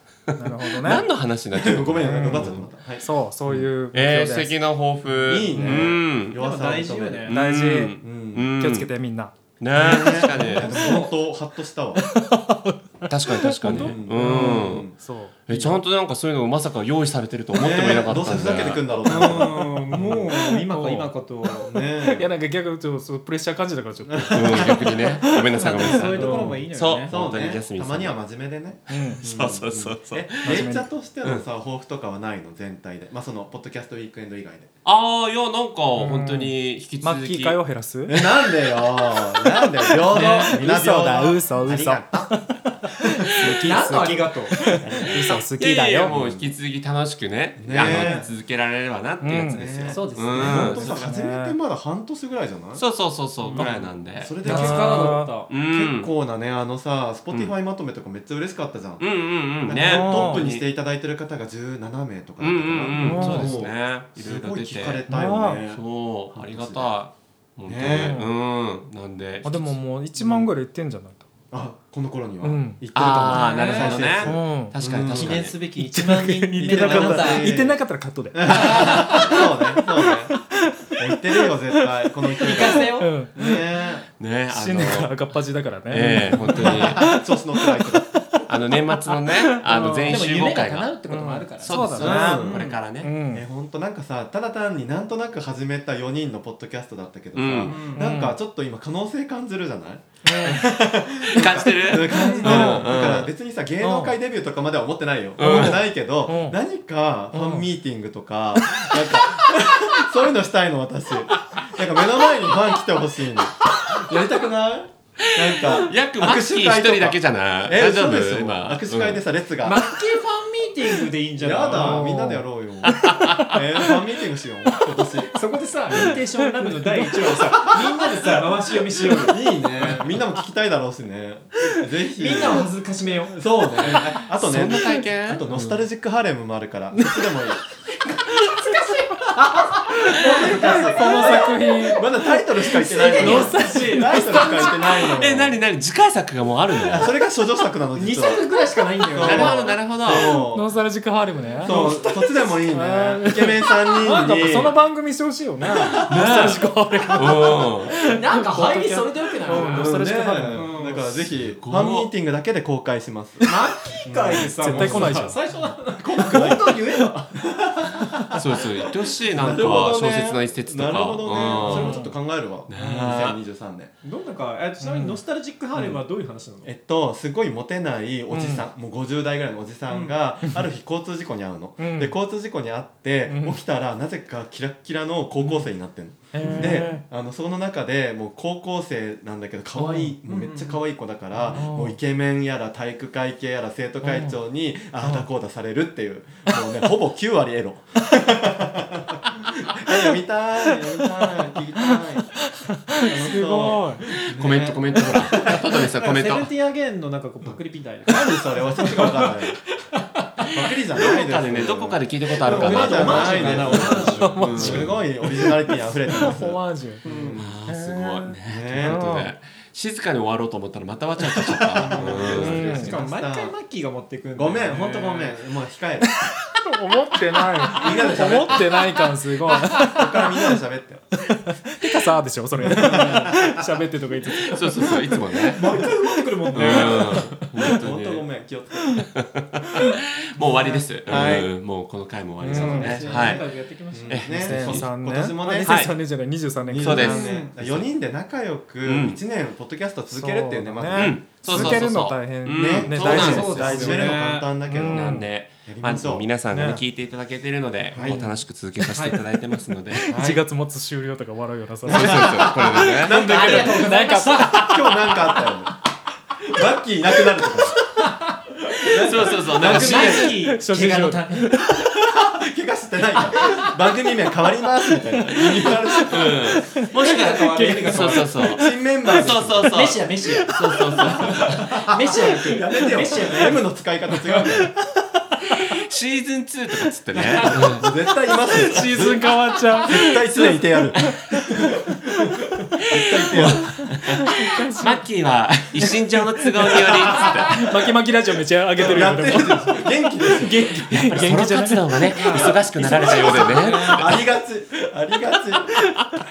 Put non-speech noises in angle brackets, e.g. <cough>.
なるほどうん何ねの話に <laughs> なっちゃなうごめんなさい奪っちゃったまたはいそうそういうえー、素勉強です敵な抱負いいねうん弱さを認めるでも大事よね大事うんうんうん気をつけてみんなね確かに本当ハッとしたわ確かに確かにううんんそうえちゃんとなんかそういうのをまさか用意されてると思ってもいなかったんで、ねどうせふざけてくんだろううと思っんもう今か今かと <laughs> たねいやなんか逆にちょっとそうプレッシャー感じたからちょっとうん、逆にねごめんなさいごめんなさそいういうところもいいのそようねそう本当にジャねスミンたさんまには真面目でねうんそうそうそうそうえ演者としてのさ抱負とかはないの全体でまあそのポッドキャストウィークエンド以外でああいやなんか本当に引きマ続ッキき、ー会を減らすえなんでよなんでよ平等皆平嘘だ等嘘嘘ありがと何のありがとう嘘好いやきいやだいやよもう引き続き楽しくねねあの続けられればなってやつうです、ねそうですねうん本当さ始めてまだ半年ぐらいじゃないそうそうそうそうぐらいなんでそれで結結果構がだっうん結構なねあのさ Spotify まとめとかめっちゃ嬉しかったじゃんうんうんうんねなんかトップにしていただいてる方が17名とかうだんっううたかなんんそうですもねういろすいろごい出て聞かれたよねそうありがたい本当に、ねうんなんであでももう1万ぐらいいってんじゃないとあこの頃にはうん行ってるあかあもなるほどうねうん確かに確かに記念すべき1万人言っっててななか <laughs> かっったたらら言言っなっててなかったらカットでそうねそうね行ってるよ絶対この勢い行かせようんねえねあ新年はの赤っ端だからねええ本当に調子乗ってないけどあの年末の <laughs> ねあの全員でも集合夢が会叶うがってこともあるからうんそうですそうだねねこれからうねえんほんとなんかさただ単になんとなく始めた4人のポッドキャストだったけどさ、うんなんかちょっと今可能性感じるじゃない、感じてうんる感じてる、うんだから別にさ芸能界デビューとかまでは思ってないよ、思ってないけど、うん何かファンミーティングとか、なんか <laughs> そういうのしたいの私なんか目の前にファン来てほしいのやりたくないなんか約マッキー一人だけじゃないえ大丈そう夫でしょ今握手会でさ列が、マッキーファンミーティングでいいんじゃないやだうんみんなでやろうよえーファンミーティングしよう今年そこで <laughs> さ、インテーションラブの第1話をさ、みんなでさ、回し読みしようよ。いいね。みんなも聞きたいだろうしね。ぜひ。みんなを恥ずかしめよう。そうね。あとね。そんな体験あとノスタルジックハーレムもあるから、いつでもいい。この作品まだタイトルしか言ってないの。ノスタルジックタイトルしか言ってないの。え、なになに次回作がもうあるのそれが処女作なの、 2実は。作ぐらいしかないんだよなそうるね。ほど、なるほど。そノう。ーサルジックハーレムねそう、そっちでもいいね。イケメンな3ん人かに。その番組してほしいよねうなんか入りそれでよくないうんノスタルジックハーレムねだからぜひ、ファンミーティングだけで公開します。マッキー会でさ、絶対来ないじゃんもうさ最初の、本当言えば。ん。そうそう、言ってほしい、ななんかるほど小ね説の一節とか。なるほどね。それもちょっと考えるわ。ね2023年。どんなか、えちなみにノスタルジックハーレムはどういう話なのえっと、すごいモテないおじさん、もう50代ぐらいのおじさんが、ある日交通事故に遭うの、うんで交通事故に遭って、うん起きたらなぜかキラッキラの高校生になってるの、であのその中でもう高校生なんだけど可愛い、うんもうめっちゃ可愛い子だから、んもうイケメンやら体育会系やら生徒会長に、ああだこうだされるっていう、もうね <laughs> ほぼ9割エロ読みたい読みたい聞きた <laughs> いすごいコメント、コメント、ほら。パトリさん、コメンセト。ブンティーアゲインのなんかこう、パクリみたいな。何それはちょっとわかん <laughs> ないパクリじゃないどですこかでね、どこかで聞いたことあるかオマージュな。はないですオマージュうんすごいオリジナリティに溢れてます。 <laughs> フォワージュうんあーすごいねね。ということで静かに終わろうと思ったらまたわちゃわちゃしちゃった。うん失礼しかも毎回マッキーが持っていくんだごよねめん、ほんとごめん。もう控える。思ってないみんなで喋っ思ってない感すごいここからみんなで喋っててかさでしょそれ喋ってとか言ってそうそうそういつもね毎回戻ってくるもんうんね。本当本に当ごもうめん気をつけて終わりです、はいうんもうこの回も終わりそううんね、はいやってきましたね。ね2003年今年もねあ2003年じゃない23年そうです4人で仲良くん1年ポッドキャスト続けるっていうねそうまだねずうんそうねそうそうそう続けるの大変うねんねそうなんでそうすなんですよ始めるの簡単だけどうんななんんででやりままずしょう皆さんがねね聞いていただけてるので、はいもう楽しく続けさせていただいてますので、はい1月末終了とか笑うよなさそうそうそうこれでねなんだあけりどがとうござないんます。か今日なんかあったよねラッキーいなくなるとかそうそうそうなんかマイキー初心者怪我のため怪我してないから番組名変わりますみたいなリニューアルしてもしが変わかる目してが変そうわそうそう新メンバーでそうそうそうメ <laughs> シアメシアそう <laughs> そうそうメシアが来るやめてよメシアが M の使い方違うかシーズン2とかつってねら絶対いますよシーズン変わっちゃう絶対常にいてやる絶対いてやるマッキーは一身上の都合によりつって巻き巻きラジオめちゃ上げてるやよってでるもでしょ元気ですよ元気元気じゃないソロ活動がね忙しくなられたようでねありがちありがち